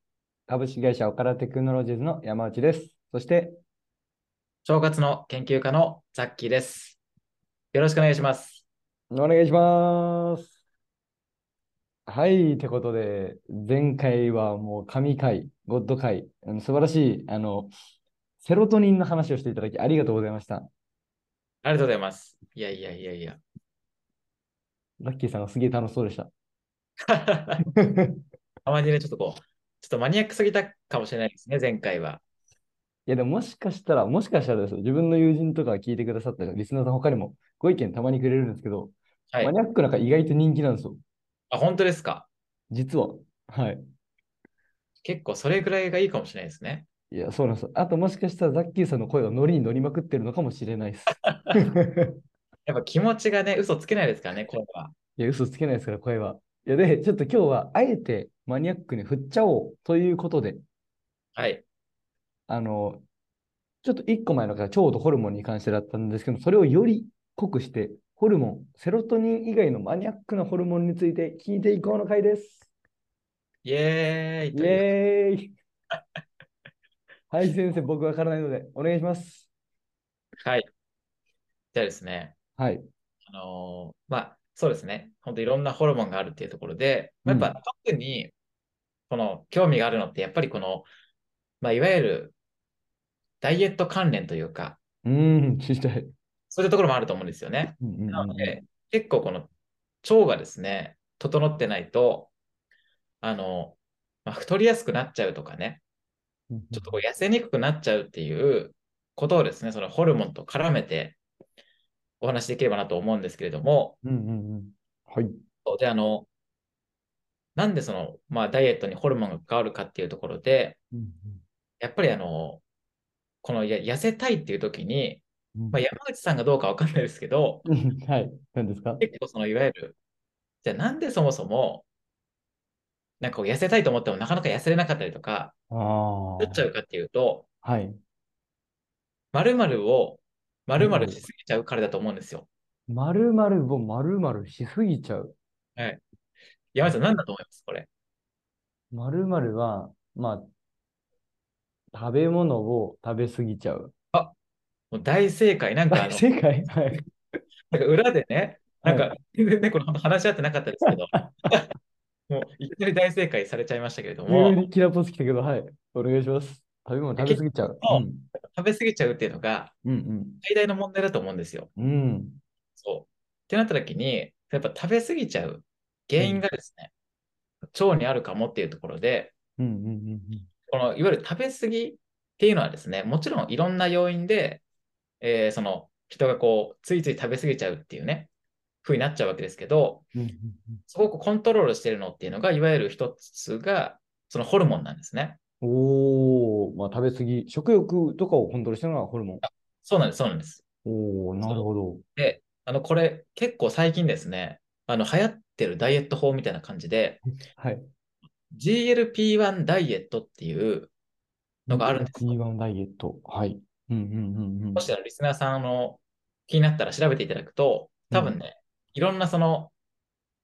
株式会社オカラテクノロジーズの山内です。そして、正月の研究家のザッキーです。よろしくお願いします。お願いします。はい、ってことで、前回はもう神回、ゴッド回、あの素晴らしい、あの、セロトニンの話をしていただきありがとうございました。ありがとうございます。いやいやいやいや。 ラッキーさんがすげえ楽しそうでした。 たまにね、ちょっとこう、ちょっとマニアックすぎたかもしれないですね、前回は。いや、でももしかしたら、もしかしたらですよ自分の友人とか聞いてくださったリスナーさん他にもご意見たまにくれるんですけど、はいマニアックなんか意外と人気なんですよ。あ、本当ですか実は。はい。結構それぐらいがいいかもしれないですね。いや、そうなんですよ。あともしかしたらザッキーさんの声がノリに乗りまくってるのかもしれないです。 やっぱ気持ちがね、嘘つけないですからね、これは。いや、嘘つけないですから、声は。いや、で、ちょっと今日はあえてマニアックに振っちゃおうということで、はい。あの、ちょっと一個前のから腸とホルモンに関してだったんですけど、それをより濃くして、ホルモン、セロトニン以外のマニアックなホルモンについて聞いていこうの回です。イエーイイというエー イはい、先生、僕わからないので、お願いします。はい。じゃあですね、はい。あのーまあ、そうですね。本当いろんなホルモンがあるっていうところで、まあうんやっぱ特に、この興味があるのって、やっぱりこの、まあ、いわゆる、ダイエット関連というか、うーん、知りたい。そういったところもあると思うんですよね。うんうんうんなので、結構この腸がですね、整ってないと、あの、まあ、太りやすくなっちゃうとかね、うんちょっとこう痩せにくくなっちゃうっていうことをですね、そのホルモンと絡めてお話しできればなと思うんですけれども、うんうんうん。はい。そうで、あの、なんでその、まあ、ダイエットにホルモンが関わるかっていうところで、やっぱりあの、このや痩せたいっていう時に、まあ、山口さんがどうかわかんないですけど、うんはい。何ですか結構そのいわゆる、じゃあなんでそもそも、なんかこう痩せたいと思ってもなかなか痩せれなかったりとか、あなっちゃうかっていうと、あ。はい。 〇〇を〇〇しすぎちゃうからだと思うんですよ。まるまるをまるまるしすぎちゃう。山口さん、何だと思いますこれ。まるまるは、まあ、食べ物を食べすぎちゃう。もう大正解。なんかあの、正解はい。なんか裏でね、なんはか、全 然ね、この話し合ってなかったですけど、 もういきなり大正解されちゃいましたけれど急も、にキラポス来たけど、はい。お願いします。食べ物食べすぎちゃう。構食べ過ぎちゃうっていうのがうん最大の問題だと思うんですよ。うん。うん。そう。ってなった時に、やっぱ食べ過ぎちゃう原因がですね、腸にあるかもっていうところで、うんうんうんこのいわゆる食べ過ぎっていうのはですね、もちろんいろんな要因で、えーその人がこう、ついつい食べ過ぎちゃうっていうね、風になっちゃうわけですけど、うん。うんすごくコントロールしてるのっていうのが、いわゆる一つが、そのホルモンなんですね。おー、まあ食べすぎ。食欲とかをコントロールしてるのがホルモン。そうなんです、そうなんです。おー、なるほど。で、あの、これ、結構最近ですね、あの、流行ってるダイエット法みたいな感じで、はい。 GLP-1 ダイエットっていうのがあるんですよ。 P1 ダイエット。はい。うんうんうんうんも。しあのリスナーさんあの気になったら調べていただくと、多分ね、いろんなその